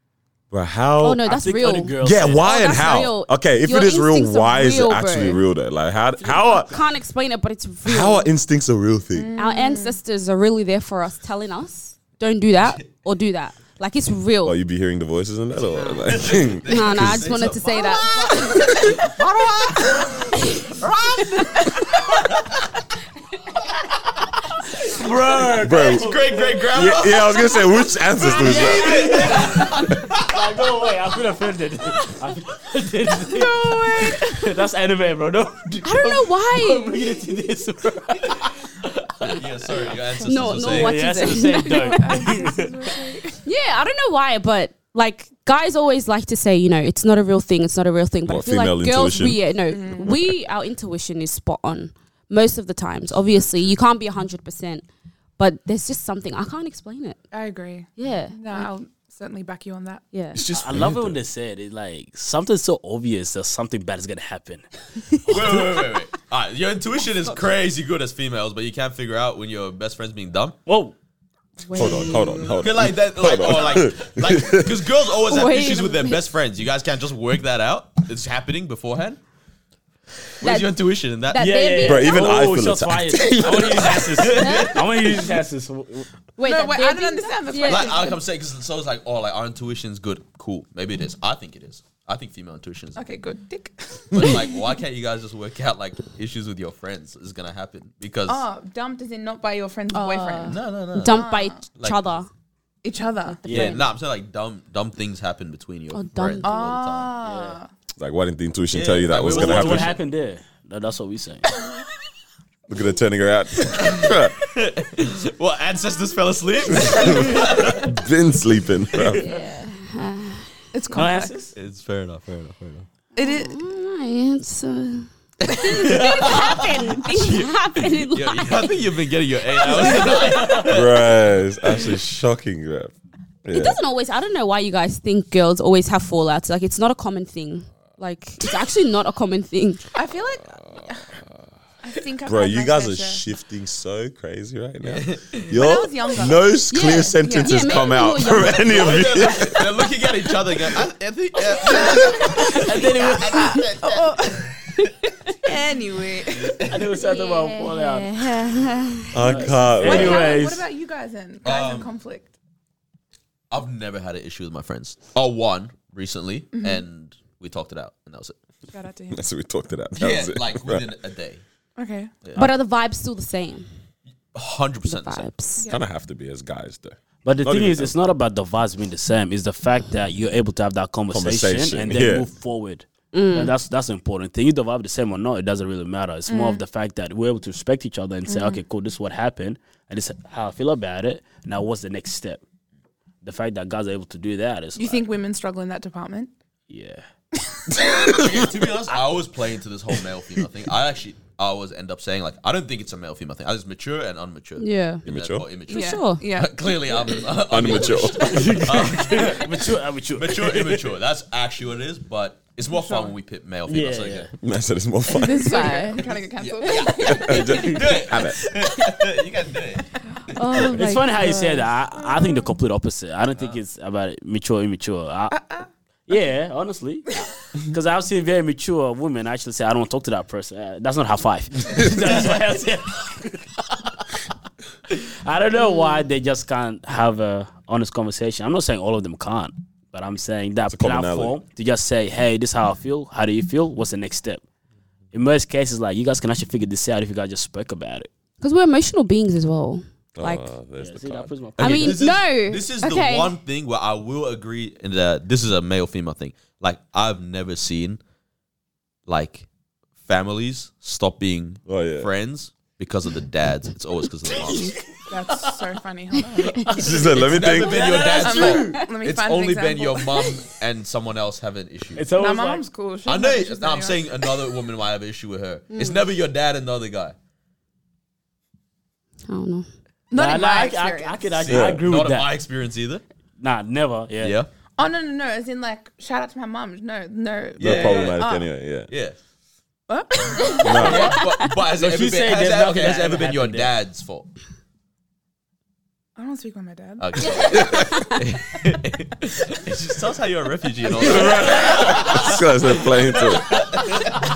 But how? Oh no, that's think other real. girls yeah, say- why Oh, and that's how? real. Okay, if Your it is real, instincts are why is it real, actually bro. real though? Like how how are Can't explain it, but it's real. Mm. how are instincts a real thing? Our ancestors are really there for us, telling us, "Don't do that or do that." Like it's real. Oh, you be hearing the voices in that or like no, no, I just wanted to say that. Bro, Bro. great great grandma. yeah, yeah, I was gonna say which ancestors. that? Like, no way, I feel offended. I feel offended. no way. That's anime, bro. No, I don't know why. bring it to this, bro. yeah, sorry, your ancestors No, are no saying. one- Yeah, that's it? what I'm saying, though. Yeah, I don't know why, but like guys always like to say, you know, it's not a real thing. It's not a real thing. But I What, feel female like girls, we yeah, intuition? no, we our intuition is spot on most of the times. Obviously, you can't be hundred percent, but there's just something I can't explain it. I agree. Yeah, No, I'll certainly back you on that. yeah. It's just I love it weird, when they said it like something's so obvious that something bad is gonna happen. Wait, wait, wait, wait. All right, your intuition is crazy good as females, but you can't figure out when your best friend's being dumb. Whoa. though. Hold on, hold on, hold Cause on. like that, like or like, like, because girls always have Wait issues a with their minute. best friends. You guys can't just work that out. It's happening beforehand. Where's That- your intuition in that? that- Yeah, yeah, yeah. Bro, even I feel Oh, shots attacked. fired. I want to use asses. I want to use asses. Wait, No, that wait, I they're don't being- understand the Yeah. Like, like I'm saying, because so it's like, oh, like our intuition's good, cool. Maybe it is. I think it is. I think female intuition is. Okay, good. Tick. But like, why can't you guys just work out like issues with your friends is gonna happen? Because Oh, dumped is in not by your friend's boyfriend. no, no, no. dumped by each Like- other. Oh. Each other. yeah, no, I'm saying like dumb, dumb things happen between your Oh, dumb friends things. all the time. Ah. Like why didn't the intuition Yeah, tell you that like, was what- gonna what- happen? What happened there? No, that's what we saying. Look at her turning her out. Well, ancestors fell asleep. Been sleeping, bro. It's No complex. asses. it's fair enough. Fair enough. Fair enough. It is. Right, so things happen. Things happen in Yo, life. I think you've been getting your eight hours. Bro, it's actually shocking, bro. Yeah. It doesn't always. I don't know why you guys think girls always have fallouts. Like it's not a common thing. Like it's actually not a common thing. I feel like. I think I've Bro, had you my guys fair are share. shifting so crazy right now. Your was younger- no s- Yeah, clear yeah. sentences Yeah, come maybe out when you from were any of you. They're looking at each other. Going, I, I think. Uh, And then it was, Oh, Anyway. and it was something about fallout. I can't. Wait, wait. how- Anyways. what about you guys then? Guys Um, in conflict. I've never had an issue with my friends. Oh, one recently, Mm-hmm. and we talked it out, and that was it. Shout out to him. That's what we talked about. That yeah, was it. like Bro. within a day. Okay. But are the vibes still the same? hundred the percent the same. vibes. Kind of have to be as guys though. But the Not thing even is, it's not about the vibes being the same. It's the fact that you're able to have that conversation, Conversation, and then yeah. move forward. And that's that's the important thing. You the vibe the same or not, it doesn't really matter. It's more of the fact that we're able to respect each other and say, okay, cool, this is what happened, and this is how I feel about it. Now, what's the next step? The fact that guys are able to do that is, Do you think women struggle in that department? yeah, to be honest, I always play into this whole male female thing. I actually I always end up saying like I don't think it's a male female thing. I just mature and unmature. Yeah. In that Immature? whole immature. Yeah. sure. Yeah. Clearly, I'm, I'm Unmature. mature, uh, mature. mature, immature. That's actually what it is. But it's more fun when we pit male female. Yeah, so yeah. Man said it's more fun. This guy. I'm trying to get cancelled. Have it. you can do it. Oh my It's funny how you God. say that. I, I think the complete opposite. I don't think it's about mature, immature. I, Yeah, honestly, because I've seen very mature women actually say, "I don't talk to that person." Uh, that's not high five. That's why I said- I don't know why they just can't have a honest conversation. I'm not saying all of them can't, but I'm saying that a commonality. platform to just say, "Hey, this is how I feel. How do you feel? What's the next step?" In most cases, like you guys can actually figure this out if you guys just spoke about it. Because we're emotional beings as well. Like, Oh, there's the See, that card. proves my point. I mean, this is, no. This is okay. the one thing where I will agree in that this is a male female thing. Like I've never seen like families stop being Oh, yeah. friends because of the dads. It's always because of the moms. That's so funny. Hold on. She said, let me Never think. been your dad's I'm fault. like, let me It's find an only been example. your mum and someone else have an issue. It's always Nah, like- my mom's cool. She I doesn't know. have issues no, with I'm anyone. saying another woman might have an issue with her. Hmm. It's never your dad and the other guy. I don't know. Not Nah, in nah, my I, I, experience. I could actually Yeah. I agree Not with in that. my experience either. Nah, never. Yeah. Yeah. Oh no no no! As in like shout out to my mum. No no. No Yeah. problematic Ah. anyway. Yeah. Yeah. What? but, but has it ever she's been, saying has there's that- nothing okay, has that it ever been your happened there. dad's fault? I don't speak on my dad. Okay. it just tells how you're a refugee and all that. This guy's not playing to it.